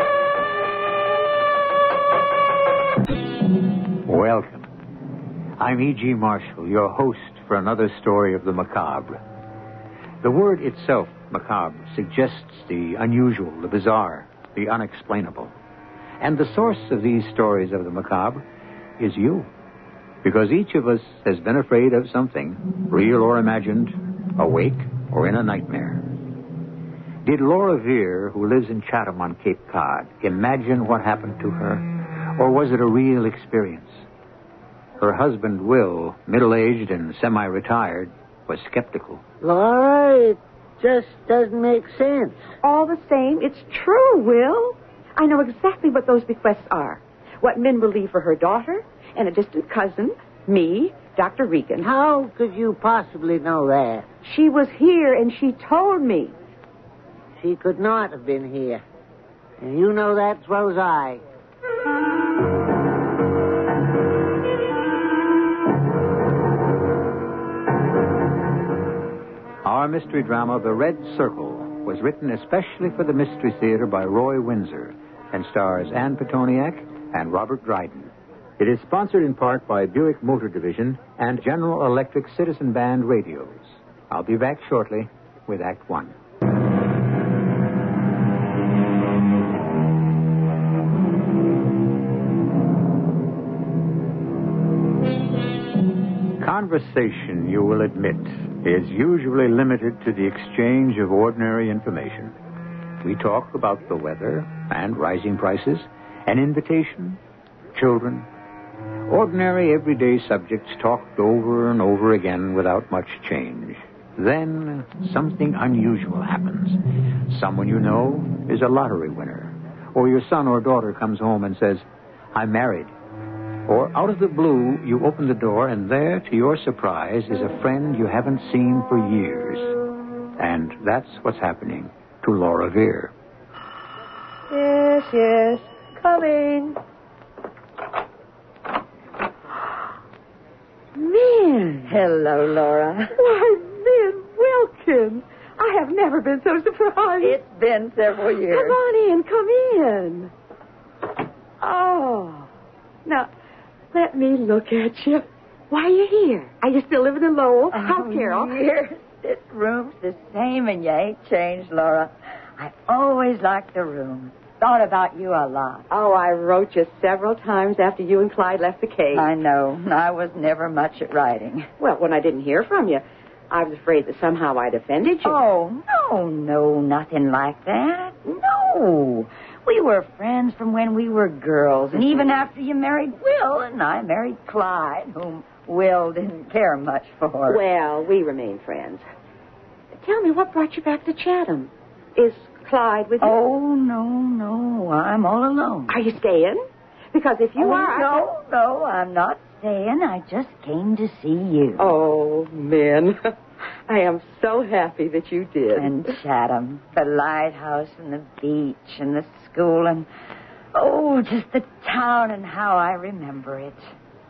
Welcome. I'm E.G. Marshall, your host for another story of the macabre. The word itself, macabre, suggests the unusual, the bizarre, the unexplainable. And the source of these stories of the macabre is you. Because each of us has been afraid of something, real or imagined, awake or in a nightmare. Did Laura Vere, who lives in Chatham on Cape Cod, imagine what happened to her? Or was it a real experience? Her husband, Will, middle aged and semi retired, was skeptical. Laura, it just doesn't make sense. All the same, it's true, Will. I know exactly what those bequests are. What Min will leave for her daughter and a distant cousin, me, Dr. Regan. How could you possibly know that? She was here and she told me. She could not have been here. And you know that, so's I. Our mystery drama, The Red Circle, was written especially for the Mystery Theater by Roy Windsor and stars Ann Petoniak and Robert Dryden. It is sponsored in part by Buick Motor Division and General Electric Citizen Band Radios. I'll be back shortly with Act One. Conversation, you will admit, is usually limited to the exchange of ordinary information. We talk about the weather and rising prices, an invitation, children. Ordinary, everyday subjects talked over and over again without much change. Then something unusual happens. Someone you know is a lottery winner. Or your son or daughter comes home and says, I'm married. Or out of the blue, you open the door, and there, to your surprise, is a friend you haven't seen for years. And that's what's happening to Laura Vere. Yes, yes. Coming. Min! Hello, Laura. Why, Min Wilkins! I have never been so surprised. It's been Oh, several Come on in, come in. Oh. Now, let me look at you. Why are you here? Are you still living in Lowell? Oh, How's Carol? Here, Um, this room's the same, and you ain't changed, Laura. I always liked the room. Thought about you a lot. Oh, I wrote you several times after you and Clyde left the cave. I know. I was never much at writing. Well, when I didn't hear from you, I was afraid that somehow I'd offended you. Oh, no, no, nothing like that. No. We were friends from when we were girls, and even after you married Will and I married Clyde, whom Will didn't care much for. Well, we remain friends. Tell me, what brought you back to Chatham? Is Clyde with you? oh, no, no. I'm all alone. Are you staying? Because if you Oh, are. I- No, no, I'm not staying. I just came to see you. Oh, Min. I am so happy that you did. And Chatham, the lighthouse and the beach and the school and, oh, just the town and how I remember it.